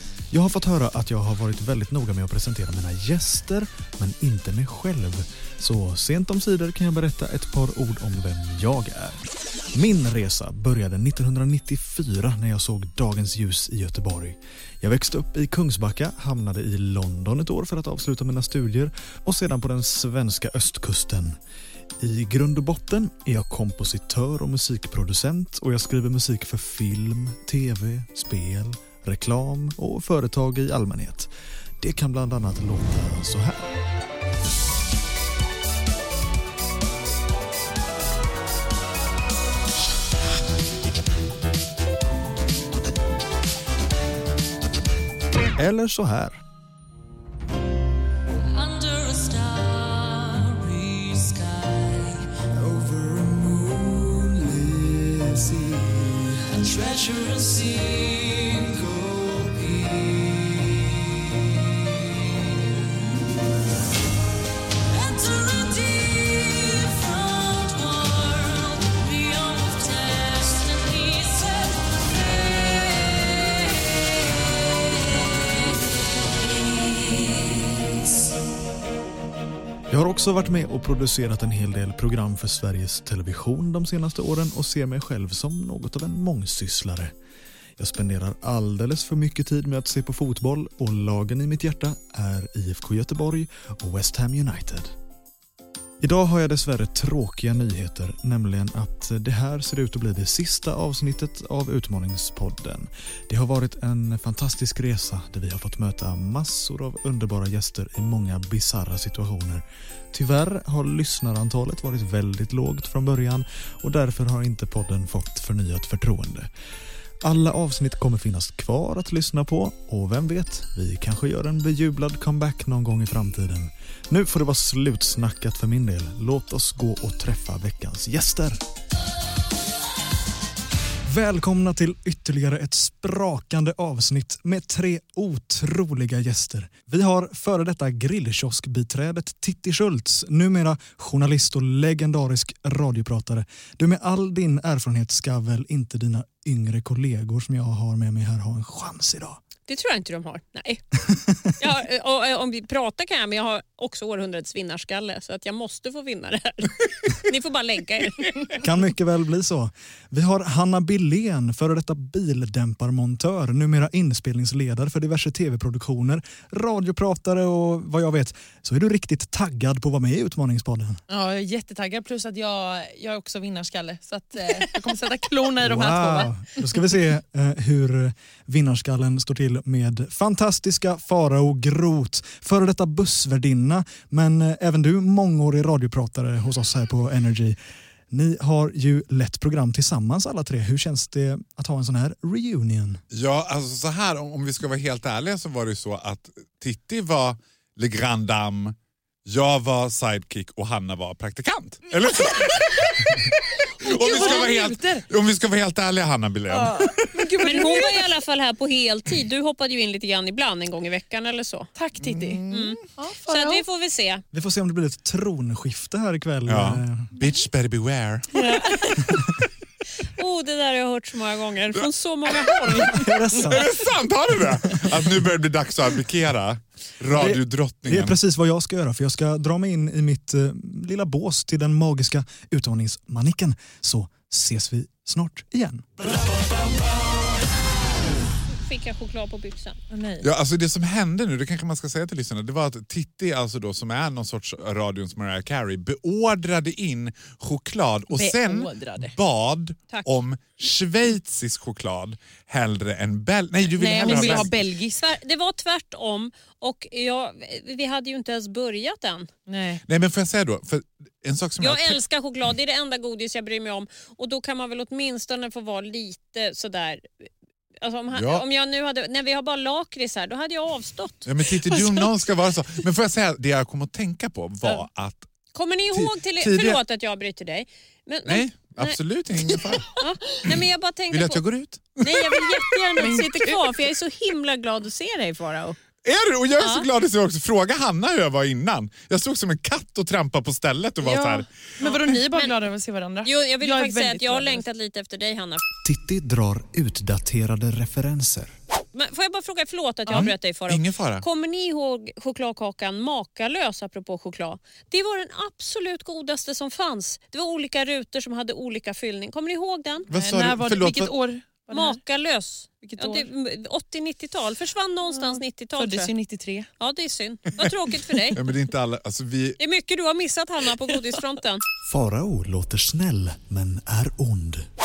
Jag har fått höra att jag har varit väldigt noga med att presentera mina gäster, men inte mig själv. Så sent om sidor kan jag berätta ett par ord om vem jag är. Min resa började 1994 när jag såg dagens ljus i Göteborg. Jag växte upp i Kungsbacka, hamnade i London ett år för att avsluta mina studier och sedan på den svenska östkusten. I grund och botten är jag kompositör och musikproducent och jag skriver musik för film, tv, spel, reklam och företag i allmänhet. Det kan bland annat låta så här. Eller så här. Under a starry sky, over a moonlit sea, I treasure a single piece. Enter a different world, beyond of destinies and fates. Jag har också varit med och producerat en hel del program för Sveriges Television de senaste åren och ser mig själv som något av en mångsysslare. Jag spenderar alldeles för mycket tid med att se på fotboll och lagen i mitt hjärta är IFK Göteborg och West Ham United. Idag har jag dessvärre tråkiga nyheter, nämligen att det här ser ut att bli det sista avsnittet av Utmaningspodden. Det har varit en fantastisk resa där vi har fått möta massor av underbara gäster i många bisarra situationer. Tyvärr har lyssnarantalet varit väldigt lågt från början och därför har inte podden fått förnyat förtroende. Alla avsnitt kommer finnas kvar att lyssna på och vem vet, vi kanske gör en bejublad comeback någon gång i framtiden. Nu får det vara slutsnackat för min del. Låt oss gå och träffa veckans gäster. Välkomna till ytterligare ett sprakande avsnitt med tre otroliga gäster. Vi har före detta grillkioskbiträdet Titti Schultz, numera journalist och legendarisk radiopratare. Du med all din erfarenhet ska väl inte dina yngre kollegor som jag har med mig här ha en chans idag? Det tror jag inte de har. Nej. Ja, eh, och, och, om vi pratar kan jag, men jag har också århundradets vinnarskalle så att jag måste få vinna det här. Ni får bara lägga er. Kan mycket väl bli så. Vi har Hanna Billén, före detta bildämparmontör, numera inspelningsledare för diverse tv-produktioner, radiopratare och vad jag vet så är du riktigt taggad på att vara med i Utmaningspodden. Ja, jag är jättetaggad plus att jag, jag är också vinnarskalle så att, eh, jag kommer sätta klorna i de här två. Va? Då ska vi se eh, hur vinnarskallen står till med fantastiska Farao Groth, före detta bussvärdinna, men eh, även du mångårig radiopratare hos oss här på Energy. Ni har ju lett program tillsammans alla tre. Hur känns det att ha en sån här reunion? Ja, alltså så här, om, om vi ska vara helt ärliga så var det ju så att Titti var Le Grand Dame, jag var sidekick och Hanna var praktikant. Eller så? om, vi ska vad vara han helt, njuter. om vi ska vara helt ärliga Hanna Billén. Men hon var i alla fall här på heltid. Du hoppade ju in lite grann ibland en gång i veckan eller så. Tack Titti. Mm. Mm. Ja, Så Farao. att vi får väl se. Vi får se om det blir ett tronskifte här ikväll. Ja. Eh, Bitch better beware. Oh, det där har jag hört så många gånger från så många håll. Är det sant? Är det sant? Har du det? Att nu börjar det bli dags att abdikera. Det är Radiodrottningen. precis vad jag ska göra för jag ska dra mig in i mitt eh, lilla bås till den magiska utmaningsmanicken. Så ses vi snart igen. Fick jag choklad på byxan. Nej. Ja, alltså det som hände nu, det kanske man ska säga till lyssnarna, det var att Titti, alltså då, som är någon sorts radions Mariah Carey, beordrade in choklad och sen Beordrade. bad Tack. om schweizisk choklad hellre än bel... Nej, du ville Nej, hellre hon vill ha belgisk. belgisk. Tvär- Det var tvärtom och jag, vi hade ju inte ens börjat än. Nej. Nej, men får jag säga då, för en sak som jag... Jag älskar choklad, det är det enda godis jag bryr mig om. Och då kan man väl åtminstone få vara lite sådär... Alltså om, han, Ja. om jag nu hade... När vi har bara lakrits här, då hade jag avstått. Ja, men Titti, du om någon ska vara så. Men får jag säga, det jag kom att tänka på var att... Kommer ni Ti- ihåg till... tidigare- Förlåt att jag bryter dig. Men, men- Nej, absolut ingen fara. ja, nej, men jag bara Vill du tänkte att jag på... går ut? Nej, jag vill jättegärna att du sitter kvar för jag är så himla glad att se dig Farao. Är du? Och jag är så glad att jag också fråga Hanna hur jag var innan. Jag såg som en katt och trampade på stället och var så här. Men vadå, ni är bara glada över att se varandra? Jo, jag vill är faktiskt säga att väldigt jag har glad över- alltså. längtat lite efter dig Hanna. Titti drar utdaterade referenser. Men får jag bara fråga, förlåt att jag avbröt dig Farao. Ingen fara. Kommer ni ihåg chokladkakan Makalös apropå choklad? Det var den absolut godaste som fanns. Det var olika rutor som hade olika fyllning. Kommer ni ihåg den? Vad Nej, sa när du? var det, Förlåt, vilket vad- år var det här? Makalös. Vilket Ja, år? det- 80-90-tal. Försvann någonstans 90-tal tror Föddes ju jag. 93. Ja, det är synd. Vad tråkigt för dig. Ja, men det är inte alla. Alltså, vi, Det är mycket du har missat Hanna på godisfronten. Farao låter snäll, men är ond.